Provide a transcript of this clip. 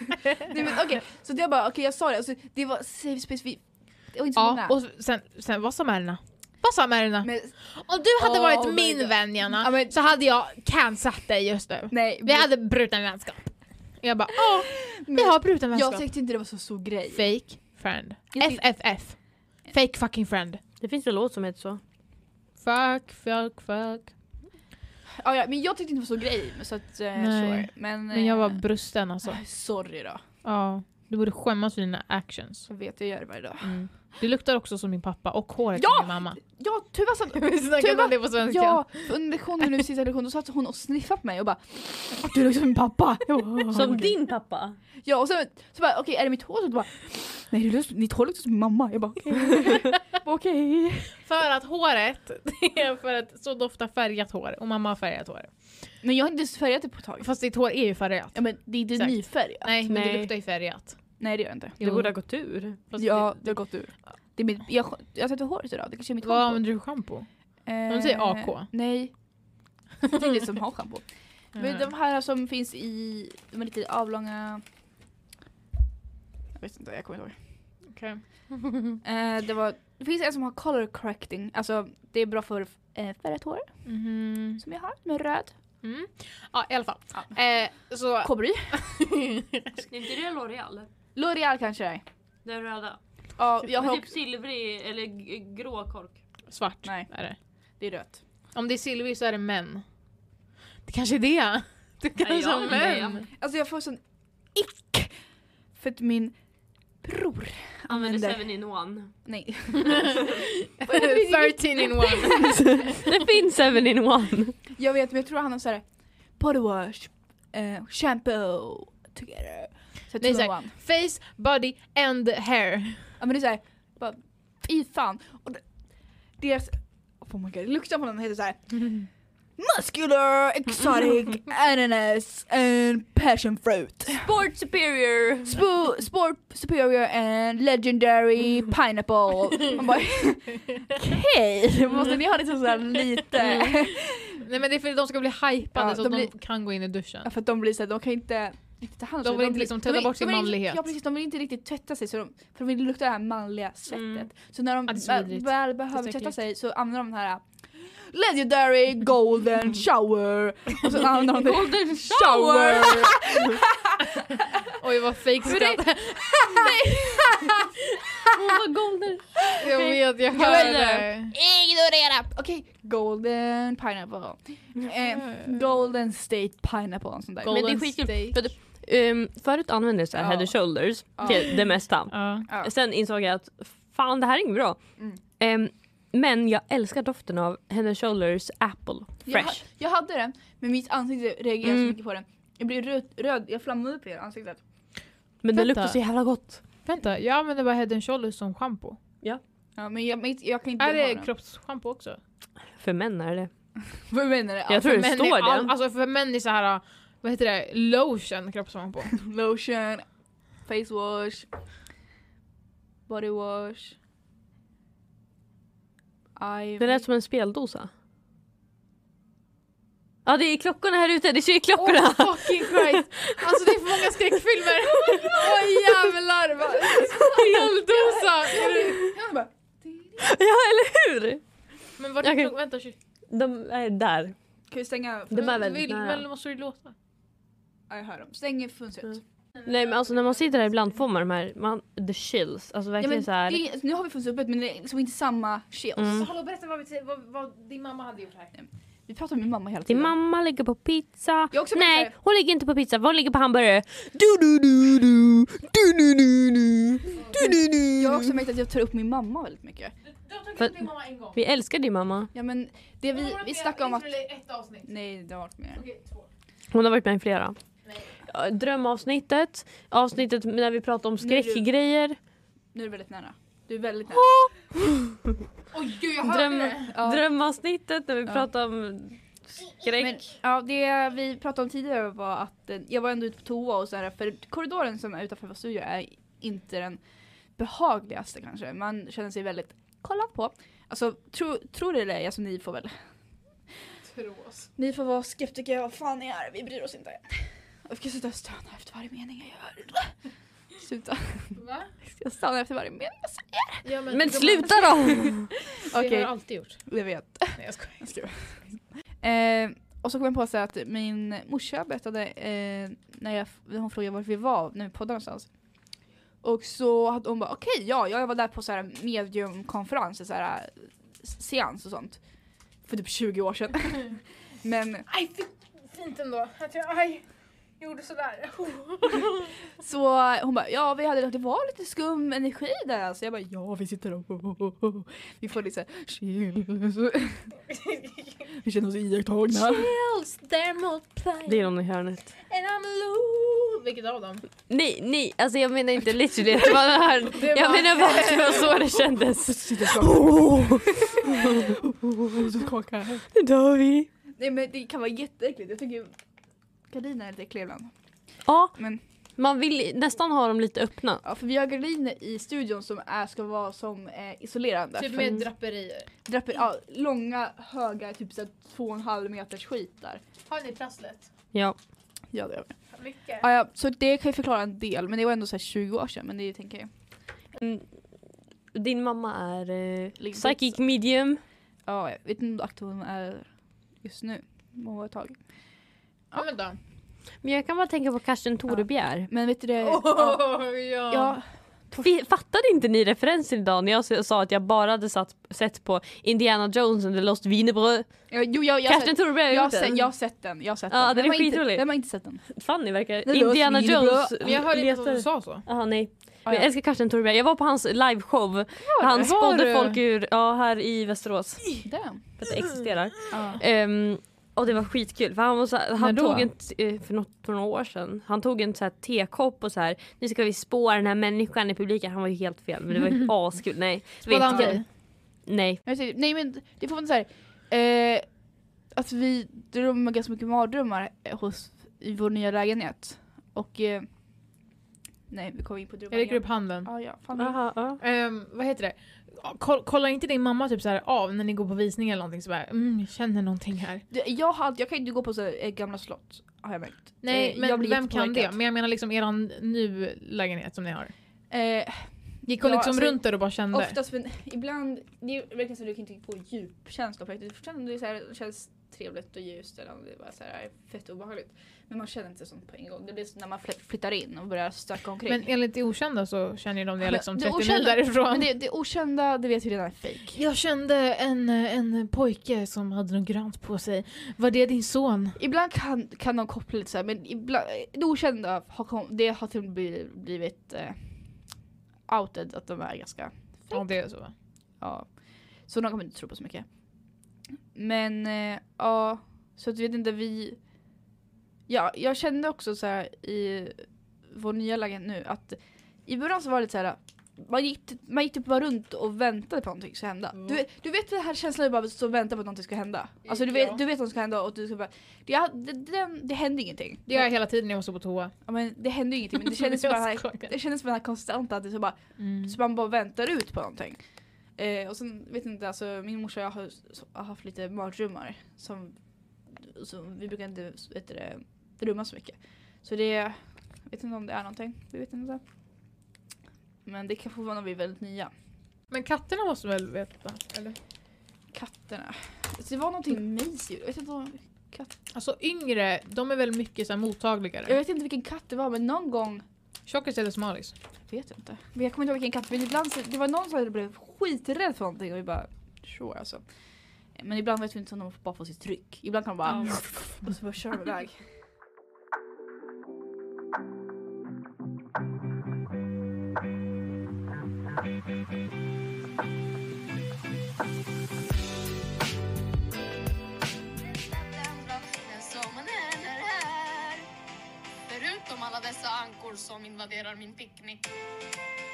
nej men okej, så det jag bara, okej jag sa det. Alltså, det var safe space, vi, det var inte så Ja, många. och sen, sen vad sa Märna? Vad sa Märna? Men, Om du hade Oh varit my min God. vän Jenna, Ja, men- så hade jag cancelat dig just nu. nej, Vi hade bruten vänskap. Jag bara, åh, vi har bruten jag vänskap. tyckte inte det var så stor grej. Fake friend. Jag tyck- FFF. Fake fucking friend. Det finns en låt som heter så. Fuck, fuck, fuck. Ja, ja, men jag tyckte inte det var så grej. Så att, eh, Nej. sure. men, Men jag var eh, brusten alltså. Sorry då. Ja, du borde skämmas för dina actions. Jag vet, jag gör det varje dag. Mm. Du luktar också som min pappa och håret Ja! som min mamma. Ja, Tuva satt... Snackar Tuva- man det på svenska? Ja, under lektionen nu, sista lektionen, då satt hon och sniffade på mig och bara Du luktar som min pappa! Jag bara, Som din pappa. Ja och sen så bara okej är det mitt hår? Så du bara Nej det luktar, ditt hår luktar som min mamma. Jag bara okej. okej. För att håret, det är för att så doftar färgat hår och mamma har färgat hår. Men jag har inte färgat det på ett tag. Fast ditt hår är ju färgat. Ja men det är inte Exakt. nyfärgat. Nej, men det Nej. luktar ju färgat. Nej det gör jag inte. Det borde ha gått ur. Fast Ja, det- det har gått ur. Det är mitt, jag, jag tvättar håret idag, det kanske är mitt Vad schampo. använder du för schampo? Eh, de säger AK. Nej. Det är det som har schampo. Men Mm. de här som finns i, de är lite avlånga. Jag vet inte, jag kommer inte ihåg. Okej. Mm. Eh, det, var, det finns en som har color correcting, alltså det är bra för eh, färgat hår Mhm. som jag har, med röd. Mm. Ja, i alla fall. Ja. Eh, så... Kobry. Är inte det L'Oreal? L'Oreal kanske det är. Den röda. typ Ja, jag typ har också, silvrig eller grå kork. Svart Nej. är det. det är rött. Om det är silver så är det män. Det kanske är det. Det kanske ja, är det är- män. Alltså jag får sån ick! För att min bror använder... in one. Nej. 13 in one. Det finns 7 in one. Jag vet men jag tror han har såhär body wash, eh, shampoo, together. Så Nej, jag så tror här- han. Face, body and hair. Ja men det är såhär, bara fy fan. Och det, deras, oh my god, lukten på den heter såhär Muscular, exotic, ananas and passion fruit. Sport superior. Spo- sport superior and legendary pineapple. Man bara okej, måste ni ha liksom såhär lite... Mm. Nej men det är för att de ska bli hypade Ja, så de att de blir- kan gå in i duschen. Ja, för att de blir såhär, de kan inte riktigt ta hand om De sig. vill inte blir- liksom tvätta vill- bort sin de vill inte- manlighet. Ja precis, de vill inte riktigt tvätta sig så de, för de vill lukta det här manliga svettet. Mm. Så när de Ja, det är så väl, vidrigt. väl Det behöver är så tvätta sig så använder de den här uh, Legendary golden shower och så använder de det. Golden Shower! Oj vad fake skratt. Hon var golden. Jag vet, jag Vad är hör det. Ignorera! Okej, golden pineapple. Eh, Mm. golden state pineapple och sånt där. Golden Men det är skitkul, steak. för att- Um, förut använde jag så här Ja. head and shoulders Ja. till det mesta. Ja. Ja. Sen insåg jag att fan det här är inget bra. Mm. Ehm, men jag älskar doften av head and shoulders apple Jag, fresh. jag hade den, men mitt ansikte reagerade Mm. så mycket på den. Jag blev röd, röd jag flammade upp i hela ansiktet. Men det Vänta. luktar så jävla gott. Vänta, jag använder bara head and shoulders som schampo. Ja, men jag, men jag kan inte Är ha det den. kroppsschampo också? För män är det. Vad menar du? Ja, jag tror det Män står är all- det. Alltså för män är så här, vad heter det, lotion kroppsschampo. Lotion, face wash, body wash. Ivy. Det lät som en speldosa. Ja det är klockorna här ute, det är klockorna! Oh fucking Christ! Alltså det är för många skräckfilmer! Åh jävlar! vad- Speldosa! Är det- Jag bara, Ja eller hur! Men vart Okej. okay. Vänta, shit. De är där. kan vi stänga? De är Men väldigt vill, nära. Väl måste du låta? Ja, jag hör dem. Stäng fönstret. Mm. Nej men alltså när man sitter där ibland får man de här, man, the chills. Alltså Ja, verkligen men så här. det är- nu har vi fönstret öppet men det är liksom inte samma chills. Mm. Hallå berätta vad, vi, vad, vad din mamma hade gjort här. Vi pratar med min mamma hela Din tiden. mamma ligger på pizza. Jag har också Nej, blivit hon ligger inte på pizza, för hon ligger på hamburgare. Du, du, du, du. Du, du, du, du. Du, du, du. Jag har också märkt att jag tar upp min mamma väldigt mycket. Du, du har tagit För- upp din mamma en gång. Vi älskar din mamma. Ja men det vi, vi snackade om att... Det ett avsnitt. Nej det har varit mer. Okej, två. Hon har varit med i flera. Nej. Ja, Drömavsnittet, avsnittet när vi pratade om Nu är du- skräckgrejer. Nu är du väldigt nära. Du är väldigt nära. Oj gud jag hörde Dröm- det! Ja. Drömavsnittet när vi Ja. pratade om skräck. Men, ja, det vi pratade om tidigare var att eh, jag var ändå ute på toa och så här, för korridoren som är utanför vår studio är inte den behagligaste kanske. Man känner sig väldigt kollad på. Alltså tro, tror det eller ej, alltså ni får väl. Trås. Ni får vara skeptiker, vad fan ni är, vi bryr oss inte. Jag ska sitta och stöna efter varje mening jag gör. Sluta. Va? Jag stannar efter varje mening. Ja, Men, sluta då! Okej. Det har Okej. jag alltid gjort. Jag vet. Nej jag skojar. Jag skojar. Eh, och så kom jag på så här att min morsa berättade eh, när, jag, när hon frågade vart vi var, när vi poddade någonstans. Och så hade hon bara okej, ja, jag var där på så här mediumkonferens, så här seans och sånt. För typ 20 år sedan. Men Aj fi- fint ändå att jag aj, gjorde sådär. så hon bara ja, vi hade, det var lite skum energi där. Så jag bara ja, vi sitter och vi får lite så här chill. Vi känner oss iakttagna. Chills there multiply Det är någon i hörnet. and I'm loose. Vilket av dem? Nej, nej, alltså jag menar inte literally att det var det här. Det Jag var- menar bara att det var så det kändes. Sitter och skakar. skakar. Nu dör vi. Nej men det kan vara jätteäckligt. Jag tycker ju gardiner är lite äckliga ibland. Ja, Men, man vill nästan ha dem lite öppna. ja, för vi har gardiner i studion som är, ska vara som eh, isolerande. Typ För med draperier. draper, ja, långa, höga, typ såhär två och en halv meters skit där. Har ni prasslet? Ja. Ja, det gör vi. Mycket. Ja, ja, så det kan ju förklara en del men det var ändå såhär 20 år sedan men det tänker jag. Mm. Din mamma är eh, Liksom- psychic medium. Ja, jag vet inte hur aktiv hon är just nu. Hon var ett tag. Ja men då. Men jag kan bara tänka på Karsten Torebjer. Men vet du det? Ja, Oh, ja. ja, Fi- Fattade inte ni referensen idag när jag s- sa att jag bara hade satt, sett på Indiana Jones and the Lost Wienerbröd? ja, jo, jag, jag, har Karsten sett- Torebjer har jag, har gjort sett, den. jag har sett den. Jag har sett Ja, den. den Vem är har inte- skitrolig. Vem har inte sett den? Fanny verkar... The Lost Indiana Wienerbröd. Jones Men jag hörde inte vad du letar- sa så. Jaha, nej. Ah, Men jag ja. älskar Karsten Torebjer. Jag var på hans liveshow. Han Var spådde du? folk ur, ja här i Västerås. Damn. För att det existerar. Ja. Ehm, och det var skitkul för han, var så här, När han då? tog en, t- eh, för, något, för några år sedan, han tog en så här tekopp och så här. nu ska vi spåra den här människan i publiken. Han var ju helt fel men det var ju askul. Nej. det var Spådde han jättekul. dig? Nej. Jag säger, nej men det får man säga. Eh, att vi drömmer ganska mycket mardrömmar eh, hos, i vår nya lägenhet. Och eh, nej vi kommer in på Jag drömmar räcker igen. upp handen. Ah, ja, fan. Aha, ja. Ehm, vad heter det? Koll, kollar inte din mamma typ så här av när ni går på visning eller någonting så bara mm, jag känner någonting här. Du, jag, har, alltid- jag kan inte gå på så här, eh, gamla slott har jag märkt. Nej Eh, jag men blir vem kan det? jättepåverkad. Men jag menar liksom eran nu lägenhet som ni har. Eh, Gick hon Ja, liksom alltså, runt där och bara kände? oftast men ibland, det är verkligen så att du kan inte få djupkänsla på riktigt. Du känner det, är så här, det känns trevligt och ljust eller om det är bara så här, är fett obehagligt. Men man känner inte sånt på en gång. Det blir så när man fly- flyttar in och börjar stöka omkring. Men enligt det okända så känner ju de det Men liksom det 30 mil okända- därifrån. Men det, det okända, det vet vi redan är fejk. Jag kände en, en pojke som hade något grönt på sig. Var det din son? Ibland kan, kan de koppla lite så här, men ibland, det okända har, kom, det har till och med bli- blivit eh, outed att de är ganska, Ja, det är så. va? ja. Så de kommer inte tro på så mycket. Men eh, ja, så att du vet inte vi, ja jag kände också så här i vår nya lägenhet nu att i början så var det så här, man gick, typ- man gick typ bara runt och väntade på att någonting ska hända. Mm. Du, vet- du vet den här känslan du bara stå och vänta på att någonting ska hända? Alltså du vet, Ja. du vet vad som ska hända och du ska bara, det, det, det, det hände ingenting. Det gör jag hela tiden när jag måste på toa. Ja, men det hände ingenting men det kändes bara här, det kändes bara den här konstanta att det så bara Mm. Så man bara väntar ut på någonting. Eh, och sen vet jag inte, alltså, min morsa och jag har, s- har haft lite mardrömmar. Som, som vi brukar inte vet du, det, drömma så mycket. Så det, jag vet inte om det är någonting. Vi vet inte. Men det kan vara när vi är väldigt nya. Men katterna måste väl veta? Eller? Katterna. Alltså, det var någonting Maisie gjorde. jag vet, inte, om- Alltså yngre, de är väl mycket så här, jag mottagligare? vet inte vilken katt det var men någon gång, Tjockis eller smalis? vet jag inte. Men jag kommer inte ihåg vilken katt men ibland så, det var någon som blev skiträdd för någonting och vi bara sure alltså. Men ibland vet vi inte om de bara får sitt tryck. Ibland kan de bara Och så bara kör de iväg. Den bland tiden som en än är här. Förutom alla dessa ankor som invaderar min picknick.